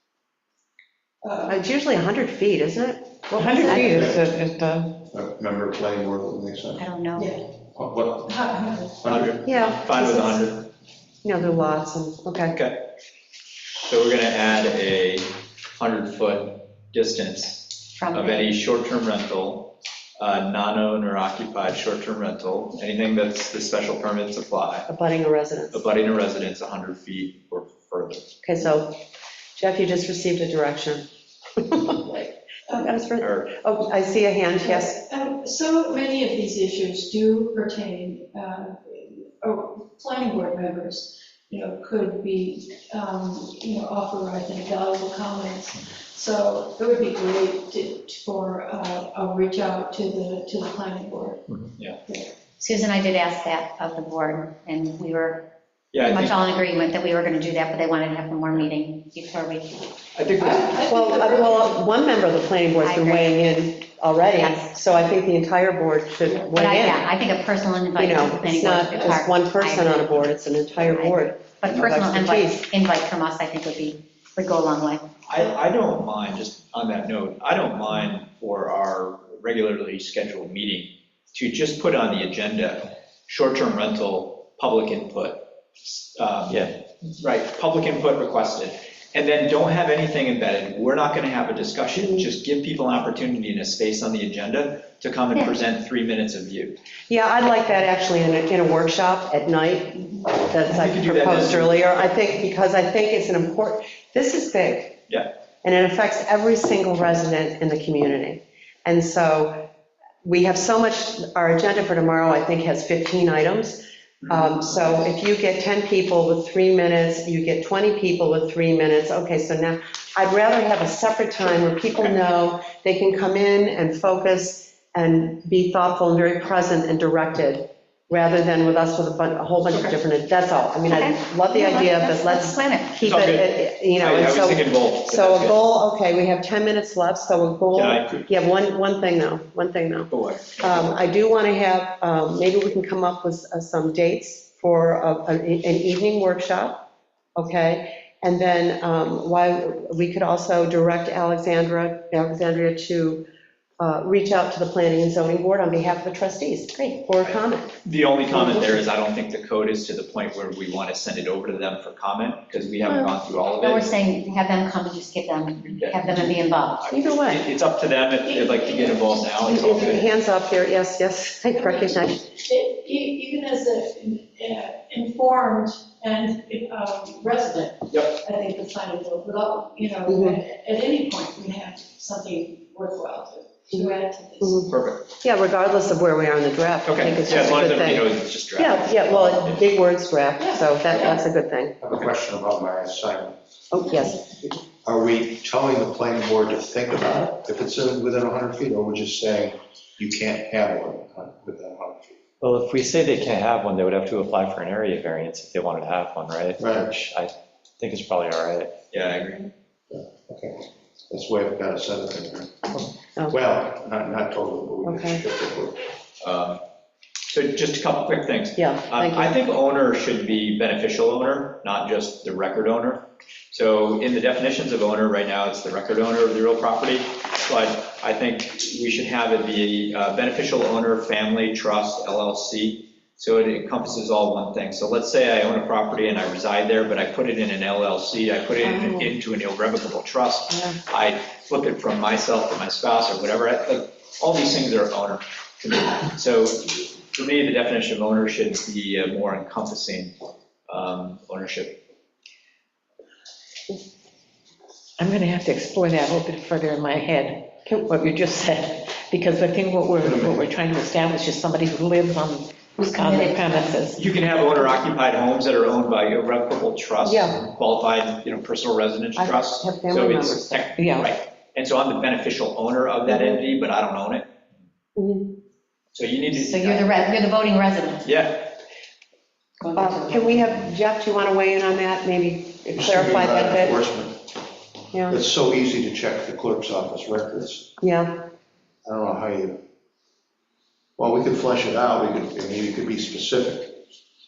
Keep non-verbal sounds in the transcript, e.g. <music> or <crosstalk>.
Uh, It's usually 100 feet, isn't it? What was 100 that? feet is the, is the, I remember playing more than they said. I don't know. Yeah. What, what, hundred? 100? Yeah, Fine with 100. you know, there are lots and, okay. So we're going to add a 100-foot distance From of the, any short-term rental, uh, non-owner occupied short-term rental, anything that's, the special permits apply, Abutting a residence. abutting a residence 100 feet or further. Okay, so Jeff, you just received a direction. That was for- Or, Oh, I see a hand, yes. Um, So many of these issues do pertain, uh, or planning board members, you know, could be, um, you know, offer, I think, valuable comments. So it would be great to- for, uh, a reach out to the, to the planning board. Susan, I did ask that of the board, and we were yeah, pretty I much think, all in agreement that we were going to do that, but they wanted to have one more meeting before we, I think, I- I that's- think Well, the- uh, well, one member of the planning board's I been agree. weighing in already, Yes. so I think the entire board should but I, weigh yeah, in. I think a personal invite. You from know, the planning it's board not would be just hard. one person I on a agree. board, it's an entire I board. But of personal expertise. invite, invite from us, I think would be, would go a long way. I, I don't mind, just on that note, I don't mind for our regularly scheduled meeting to just put on the agenda, short-term rental, public input. Yeah. Right, public input requested. And then don't have anything embedded. We're not going to have a discussion. Just give people an opportunity and a space on the agenda to come and Yeah. present three minutes of view. Yeah, I'd like that actually in a, in a workshop at night, that's I We could do that proposed then. earlier. I think, because I think it's an important, this is big. Yeah. And it affects every single resident in the community. And so we have so much, our agenda for tomorrow, I think, has 15 items. Um, So if you get 10 people with three minutes, you get 20 people with three minutes, okay, so now, I'd rather have a separate time where people Okay. know they can come in and focus and be thoughtful and very present and directed, rather than with us with a bunch, a whole bunch of Okay. different, that's all. I mean, I Okay. love the idea, but let's plan it. keep It's all it, good. it- it- you know, I I and was so, thinking both. but so that's a good. goal, okay, we have 10 minutes left, so a goal, Yeah, I agree. you have one, one thing though, one thing though. Go ahead. Um, I do want to have, um, maybe we can come up with uh, some dates for a- an an evening workshop, okay? And then um, why, we could also direct Alexandra, Alexandria to uh, reach out to the planning and zoning board on behalf of the trustees. Great. For a comment. The only comment there is I don't think the code is to the point where we want to send it over to them for comment because we haven't gone through all of it. But we're saying, have them come and just give them, have them and be involved. Either way. It- It's up to them if they'd like to get involved now, it's all good. Hands up there, yes, yes, <laughs> I recognize. E- e- Even as an informed and um, resident. I think the planning board, would all uh, you know, Mhm. at at any point, we have something worthwhile to, to add to this. Mhm. Perfect, Yeah, regardless of where we are in the draft, I okay, think it's yeah, as just a long as good everybody thing. knows it's just Yeah, draft. yeah, well, big words draft, so that, that's a good thing. I have a question about my assignment. Oh, yes. Are we telling the planning board to think about it if it's in- within 100 feet, or we're just saying you can't have one uh, within 100 feet? Well, if we say they can't have one, they would have to apply for an area variance if they wanted to have one, right? Right. Which I think is probably all right. Yeah, I agree. Okay, that's the way I've got it set up in Oh. there. Well, not, not totally, but we Okay. can shift it. over. Um, So just a couple quick things. Yeah, Um, thank you. I think owner should be beneficial owner, not just the record owner. So in the definitions of owner, right now, it's the record owner of the real property, but I think we should have it be uh, beneficial owner, family, trust, LLC, so it encompasses all one thing. So let's say I own a property and I reside there, but I put it in an LLC, I put it in- Oh. into an irrevocable trust, Yeah. I flip it from myself to my spouse or whatever, I- like, all these things are owner to me. So for me, the definition of owner should be a more encompassing um, ownership. I'm going to have to explore that a little bit further in my head, what you just said, because I think what we're, what we're trying to establish is somebody who lives on, on the committed. premises. You can have owner occupied homes that are owned by irrevocable trusts, Yeah. qualified, you know, personal residence I trusts. have So family it's members. Mm-hmm. tech, Yeah. right. And so I'm the beneficial owner of that entity, but I don't own it. Mhm. So you need to. So you're the, re- you're the voting resident. Yeah, Going back to Uh, the- Can we have, Jeff, do you want to weigh in on that, maybe clarify that bit? Enforcement. Yeah, It's so easy to check the clerk's office records. yeah, I don't know how you, well, we could flesh it out, we could, I mean, you could be specific.